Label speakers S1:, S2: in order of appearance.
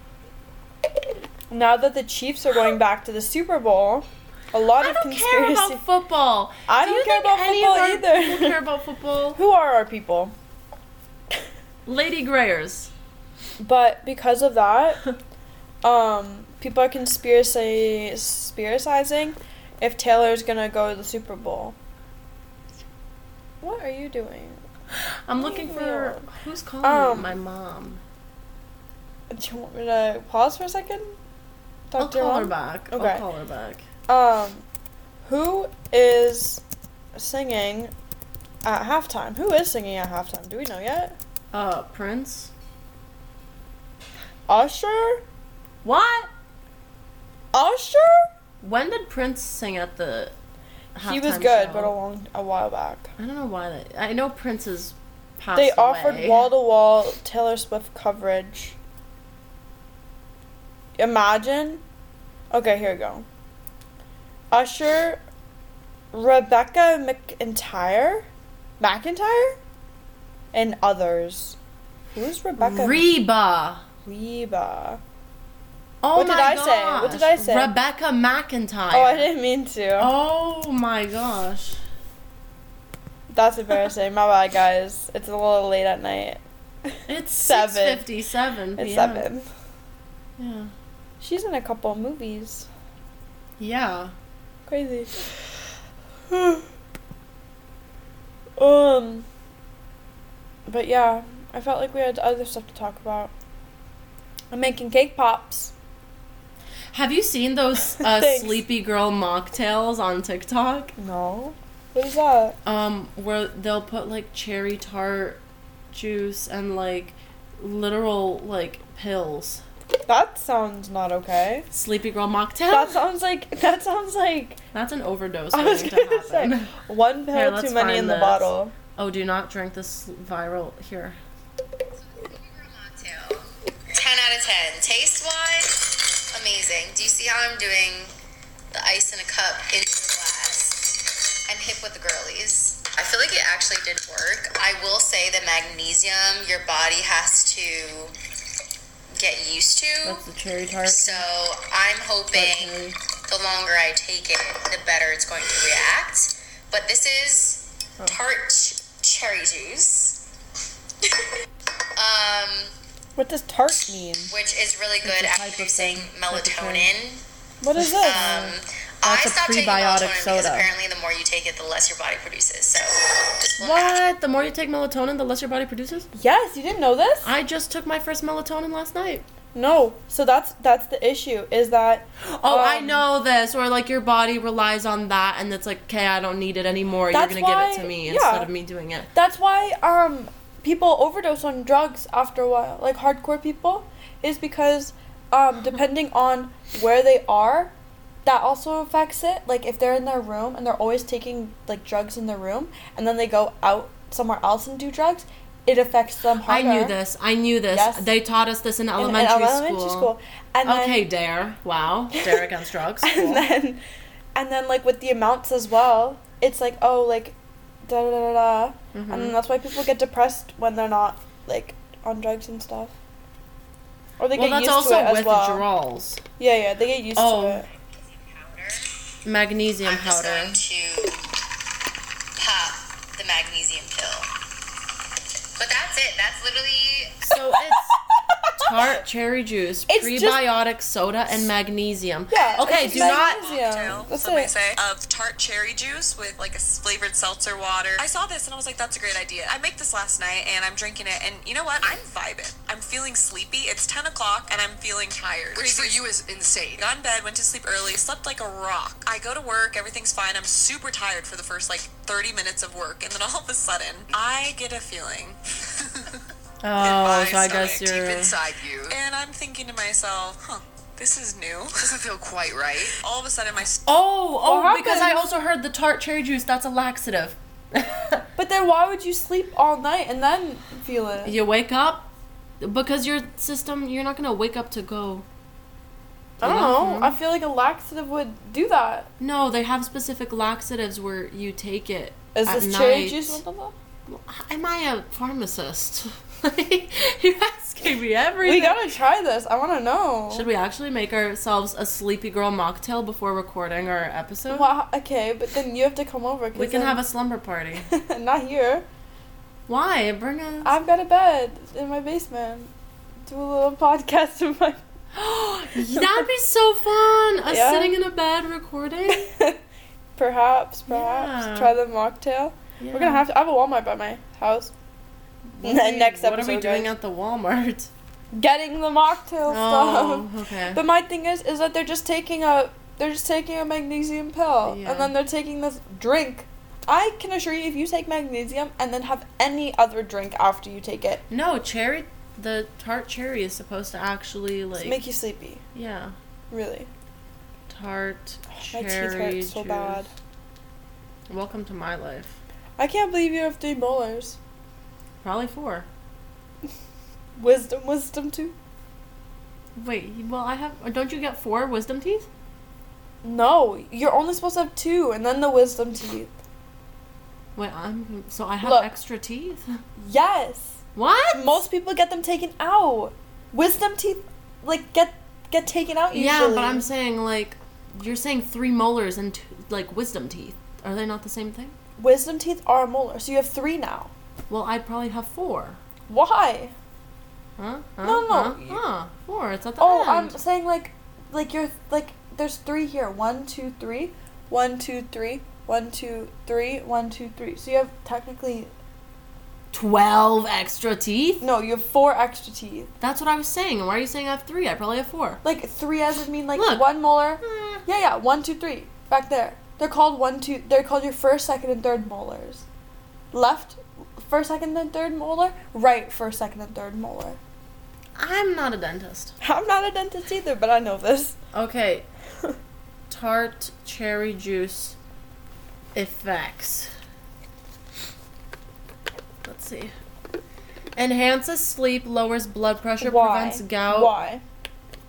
S1: now that the Chiefs are going back to the Super Bowl, a lot
S2: I
S1: of
S2: don't care
S1: conspiracy.
S2: about football.
S1: I
S2: Do
S1: don't
S2: you
S1: care
S2: think
S1: about
S2: any
S1: football
S2: of our
S1: either.
S2: people care about football.
S1: Who are our people?
S2: Lady Greyers.
S1: But because of that, um, people are conspiracy conspiracizing if Taylor's gonna go to the Super Bowl. What are you doing?
S2: I'm looking for who's calling
S1: Um,
S2: me? My mom.
S1: Do you want me to pause for a second?
S2: I'll
S1: Dr.
S2: call her
S1: Mom?
S2: back.
S1: Okay.
S2: I'll call her back.
S1: Um, who is singing at halftime? Who is singing at halftime? Do we know yet?
S2: Uh, Prince.
S1: Usher?
S2: What?
S1: Usher?
S2: When did Prince sing at the?
S1: he was
S2: halftime
S1: good,
S2: show?
S1: but a long, a while back.
S2: I don't know why that. I know Prince is passed
S1: they offered
S2: away.
S1: wall to wall Taylor Swift coverage. Imagine. Okay, here we go. Usher, Rebecca McIntyre, McIntyre, and others. Who's Rebecca?
S2: Reba.
S1: Reba.
S2: Oh
S1: What did
S2: my
S1: I say? What did
S2: gosh.
S1: I say?
S2: Rebecca McIntyre.
S1: Oh, I didn't mean to.
S2: Oh my gosh.
S1: That's embarrassing. My bad, guys. It's a little late at night.
S2: It's
S1: Seven.
S2: seven fifty-seven.
S1: It's
S2: PM.
S1: seven.
S2: Yeah.
S1: She's in a couple movies.
S2: Yeah.
S1: Crazy. um. But yeah, I felt like we had other stuff to talk about. I'm making cake pops.
S2: Have you seen those uh,
S1: Thanks.
S2: sleepy girl mocktails on TikTok?
S1: No. What is that?
S2: Um, where they'll put like cherry tart juice and like literal like pills.
S1: That sounds not okay.
S2: Sleepy girl mocktail.
S1: That sounds like that sounds like
S2: That's an overdose.
S1: I was
S2: waiting to
S1: gonna say
S2: happen.
S1: one
S2: Here,
S1: pill
S2: let's
S1: too many
S2: find
S1: in the
S2: this.
S1: bottle.
S2: Oh, do not drink this viral here.
S3: 10 out of 10. Taste wise, amazing. Do you see how I'm doing the ice in a cup into a glass? I'm hip with the girlies. I feel like it actually did work. I will say the magnesium your body has to get used to.
S2: That's the cherry tart.
S3: So I'm hoping
S2: Cherry.
S3: the longer I take it, the better it's going to react. But this is
S2: Oh.
S3: tart ch- cherry juice. um,
S1: What does tart mean?
S3: which is really good
S2: a
S3: at
S2: type of
S3: producing
S2: thing, type of
S3: melatonin.
S1: What is this?
S3: Um,
S2: That's
S3: I
S2: a
S3: stopped taking
S2: prebiotic
S3: melatonin because
S2: soda.
S3: apparently the more you take it, the less your body produces. So just one half.
S2: What? The more you take melatonin, the less your body produces?
S1: yes, you didn't know this?
S2: I just took my first melatonin last night.
S1: no. So that's that's the issue is that
S2: Oh, I
S1: Um,
S2: know this. Or like your body relies on that, and it's like, okay, I don't need it anymore. You're
S1: That's
S2: gonna give it
S1: why-
S2: to me
S1: yeah.
S2: instead of me doing it.
S1: That's why um people overdose on drugs after a while, like hardcore people, is because um depending on where they are, that also affects it. Like if they're in their room and they're always taking like drugs in their room, and then they go out somewhere else and do drugs, it affects them harder.
S2: I knew this. I knew this.
S1: Yes.
S2: They taught us this in
S1: in- in
S2: elementary,
S1: elementary
S2: school.
S1: school. And then,
S2: okay, Dare. Wow. Dare against drugs. Cool.
S1: and then and then like with the amounts as well it's like oh like da da da da da and
S2: Mm-hmm.
S1: then that's why people get depressed when they're not like on drugs and stuff or they
S2: well,
S1: get
S2: that's
S1: used to
S2: also
S1: it as well
S2: withdrawals.
S1: yeah yeah they get used
S2: Oh.
S1: to it
S3: Powder.
S2: Magnesium
S3: I'm just
S2: powder.
S3: going to pop the magnesium pill. But that's it. That's literally
S2: So it's tart cherry juice,
S1: It's just-
S2: prebiotic soda, and magnesium.
S1: yeah
S2: Okay,
S1: it's
S2: do
S1: just
S2: not-
S1: magnesium.
S4: cocktail,
S1: that's
S4: some may
S1: it
S4: say, of tart cherry juice with like a s- flavored seltzer water. I saw this and I was like, that's a great idea. I made this last night and I'm drinking it, and you know what? I'm vibing. I'm feeling sleepy. It's 10 o'clock and I'm feeling tired.
S5: which for you is insane.
S4: Got in bed, went to sleep early, slept like a rock. I go to work, everything's fine. I'm super tired for the first like 30 minutes of work, and then all of a sudden, I get a feeling.
S2: Oh,
S5: My
S2: so I guess
S5: stomach, deep
S2: you're.
S5: inside you. It
S4: and I'm thinking to myself, huh, this is new.
S5: doesn't feel quite right.
S4: All of a sudden, my
S2: Oh, oh,
S1: What
S2: because I
S1: happens?
S2: also heard the tart cherry juice. That's a laxative.
S1: but then why would you sleep all night and then feel it
S2: you wake up because your system. You're not gonna wake up to go.
S1: i don't know
S2: Mhm.
S1: i feel like a laxative would do that
S2: No, they have specific laxatives where you take it.
S1: is
S2: At
S1: this cherry
S2: night.
S1: juice one of them
S2: Am I a pharmacist? you're asking me everything.
S1: we gotta try this i want to know
S2: Should we actually make ourselves a sleepy girl mocktail before recording our episode?
S1: Well, okay, but then you have to come over. 'cause
S2: we can
S1: then-
S2: have a slumber party.
S1: Not here.
S2: Why? Bring a.
S1: I've got a bed in my basement. Do a little podcast in my.
S2: That'd be so fun. Us
S1: Yeah.
S2: sitting in a bed recording.
S1: perhaps, perhaps
S2: Yeah.
S1: try the mocktail. We're gonna have to. I have a Walmart by my house.
S2: What are we-
S1: Next
S2: What are we
S1: episode,
S2: doing
S1: guys.
S2: at the Walmart?
S1: Getting the mocktail
S2: Oh,
S1: stuff.
S2: okay.
S1: But my thing is, is that they're just taking a, they're just taking a magnesium pill,
S2: Yeah.
S1: and then they're taking this drink. I can assure you, if you take magnesium and then have any other drink after you take it,
S2: No, cherry. The tart cherry is supposed to actually
S1: it's
S2: like
S1: make you sleepy.
S2: yeah,
S1: Really,
S2: tart
S1: Oh, my
S2: cherry
S1: teeth hurt so
S2: juice.
S1: bad.
S2: Welcome to my life.
S1: I can't believe you have three molars.
S2: Probably four.
S1: Wisdom, wisdom too.
S2: Wait, well I have. Don't you get four wisdom teeth?
S1: No, you're only supposed to have two, and then the wisdom teeth.
S2: Wait, I'm so I have
S1: Look.
S2: extra teeth.
S1: Yes.
S2: What?
S1: Most people get them taken out. Wisdom teeth, like get get taken out usually.
S2: Yeah, but I'm saying like you're saying three molars and two, like wisdom teeth. Are they not the same thing?
S1: wisdom teeth are a molar, so you have three now.
S2: Well, I'd probably have four.
S1: Why?
S2: Huh? huh?
S1: No, no.
S2: Huh? Huh? Four. It's at the
S1: Oh,
S2: end.
S1: I'm saying like, like you're like there's three here. One, two, three. One, two, three. One, two, three. One, two, three. So you have technically
S2: Twelve extra teeth.
S1: no, you have four extra teeth.
S2: That's what I was saying. And why are you saying I have three? I probably have four.
S1: Like three as would mean like
S2: Look.
S1: one molar.
S2: Mm.
S1: Yeah, yeah. One, two, three. Back there. They're called one, two. They're called your first, second, and third molars. Left, first, second, and third molar. Right, first, second, and third molar.
S2: I'm not a dentist.
S1: I'm not a dentist either, but I know this.
S2: Okay. Tart cherry juice effects. Let's see. Enhances sleep, lowers blood pressure, prevents gout.
S1: Why?